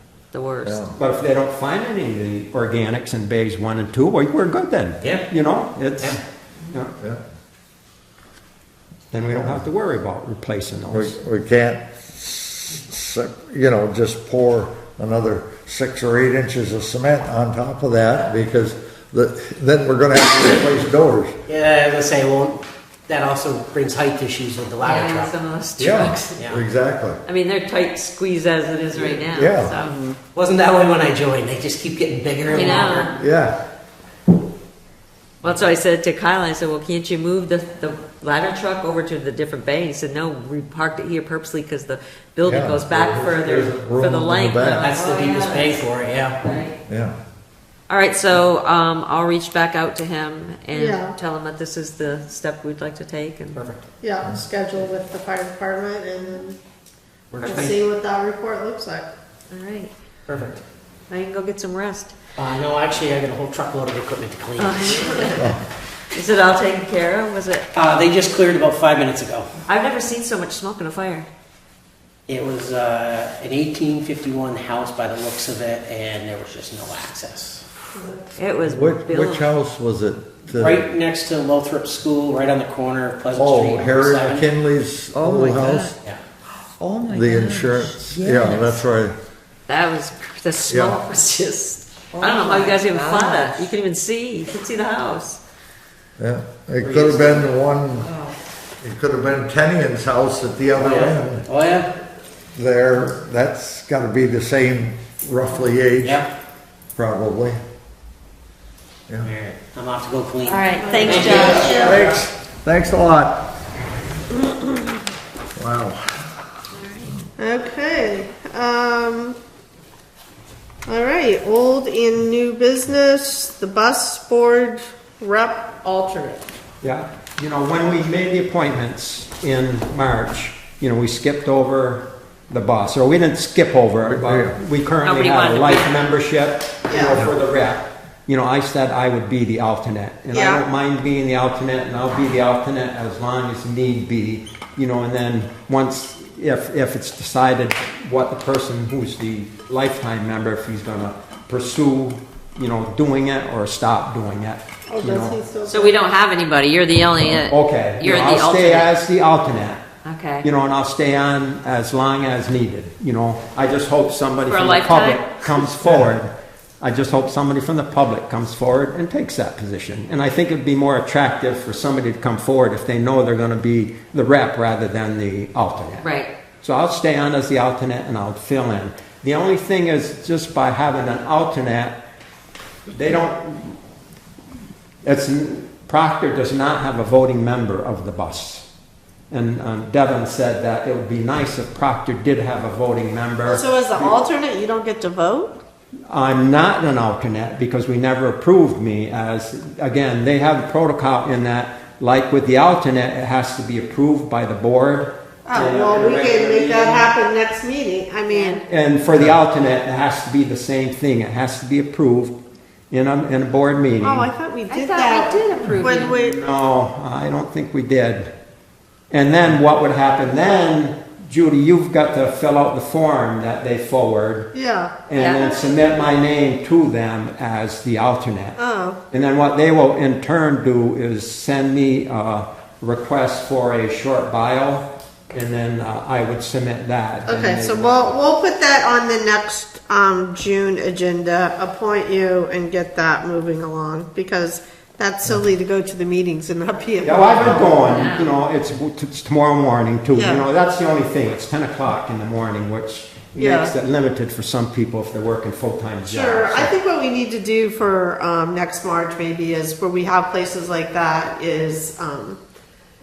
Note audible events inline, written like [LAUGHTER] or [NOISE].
the worst. Yeah. But if they don't find any of the organics in bays one and two, well, we're good then. Yeah. You know, it's, Yeah. you know, Yeah. then we don't have to worry about replacing We, those. we can't, se- you know, just pour another six or eight inches of cement on top of that because the, then we're gonna have to replace doors. Yeah, I was gonna say, well, that also brings height issues with the ladder Yeah, truck. Some of those Yeah, trucks. Yeah. exactly. I mean, they're tight squeeze as it is right now, Yeah. so, Wasn't that way when I joined? They just keep getting bigger and you longer. know. Yeah, Well, so I said to Kyle, I said, well, can't you move the, the ladder truck over to the different bay? He said, no, we parked it here purposely because the building Yeah, goes back there- further there's room for in the the length. back. I'm like, That's the "Oh, yeah, deepest pay that's for it, yeah. right." yeah. All right, so, um, I'll reach back out to him Yeah. and tell him that this is the step we'd like to take and. Perfect. Yeah, schedule with the fire department and then Works we'll for me. see what that report looks like. All right, Perfect. now you can go get some rest. Uh, no, actually, I got a whole truckload of equipment to clean. Oh, Is it all taken care of? Was it? Uh, they just cleared about five minutes ago. I've never seen so much smoke in a fire. It was uh, an 1851 house by the looks of it, and there was just no access. It was Which, which billowing. house was it? The- Right next to Lothrop School, right on the corner of Pleasant Street. Oh, and Harry Seven. McKinley's Oh old my God. house, Yeah. Oh my the gosh, insurance, yeah, yes. that's right. That was, the smoke was just, I don't know how you guys even fought it. You can even see, you can see the house. Yeah, it could have been the one, it could have been Tenian's house at the Oh, other yeah. end Oh, yeah. there. That's gotta be the same roughly age, Yeah. probably. All Yeah. right. I'm off to go clean. All right, thanks, Thank you. Josh. Thanks, thanks a lot. Wow. Okay, um, all right, old and new business, the bus board rep alternate. Yeah, you know, when we made the appointments in March, you know, we skipped over the bus, or we didn't skip over it, but we currently Nobody have wanted a to life be- membership, you know, Yeah. for the rep. You know, I said I would be the alternate, and I Yeah. don't mind being the alternate, and I'll be the alternate as long as need be, you know, and then once, if, if it's decided what the person who's the lifetime member, if he's gonna pursue, you know, doing it or stop doing it. Oh, you know. does he still? So we don't have anybody, you're the only. uh, Okay. You're Yeah, the I'll stay alternate. as the alternate, you Okay. know, and I'll stay on as long as needed, you know. I just hope somebody For a from the public lifetime? [LAUGHS] comes forward. I just hope somebody from the public comes forward and takes that position. And I think it'd be more attractive for somebody to come forward if they know they're gonna be the rep rather than the alternate. Right. So I'll stay on as the alternate and I'll fill in. The only thing is just by having an alternate, they don't, it's, Proctor does not have a voting member of the bus. And um, Devin said that it would be nice if Proctor did have a voting member. So as the alternate, you don't get to vote? I'm not an alternate because we never approved me as, again, they have a protocol in that, like with the alternate, it has to be approved by the board. Oh, well, we can make that happen next meeting, I mean, And for the alternate, it has to be the same thing. It has to be approved in a, in a board meeting. oh, I thought we I did thought we that. did approve When it. we, No, I don't think we did. And then what would happen then, Judy, you've got to fill out the form that they forward yeah, and then submit my name to them as the alternate. oh, And then what they will in turn do is send me a request for a short bio and then uh, I would submit that. and okay, they so would- we'll, we'll put that on the next, um, June agenda, appoint you and get that moving along, because that's silly to go to the meetings and not be. Yeah, well, I've been going, you know, it's, it's tomorrow morning too, you Yeah. know, that's the only thing, it's ten o'clock in the morning, which Yeah. makes it limited for some people if they're working full-time jobs. Sure, I think what we need to do for, um, next March maybe is where we have places like that is, um,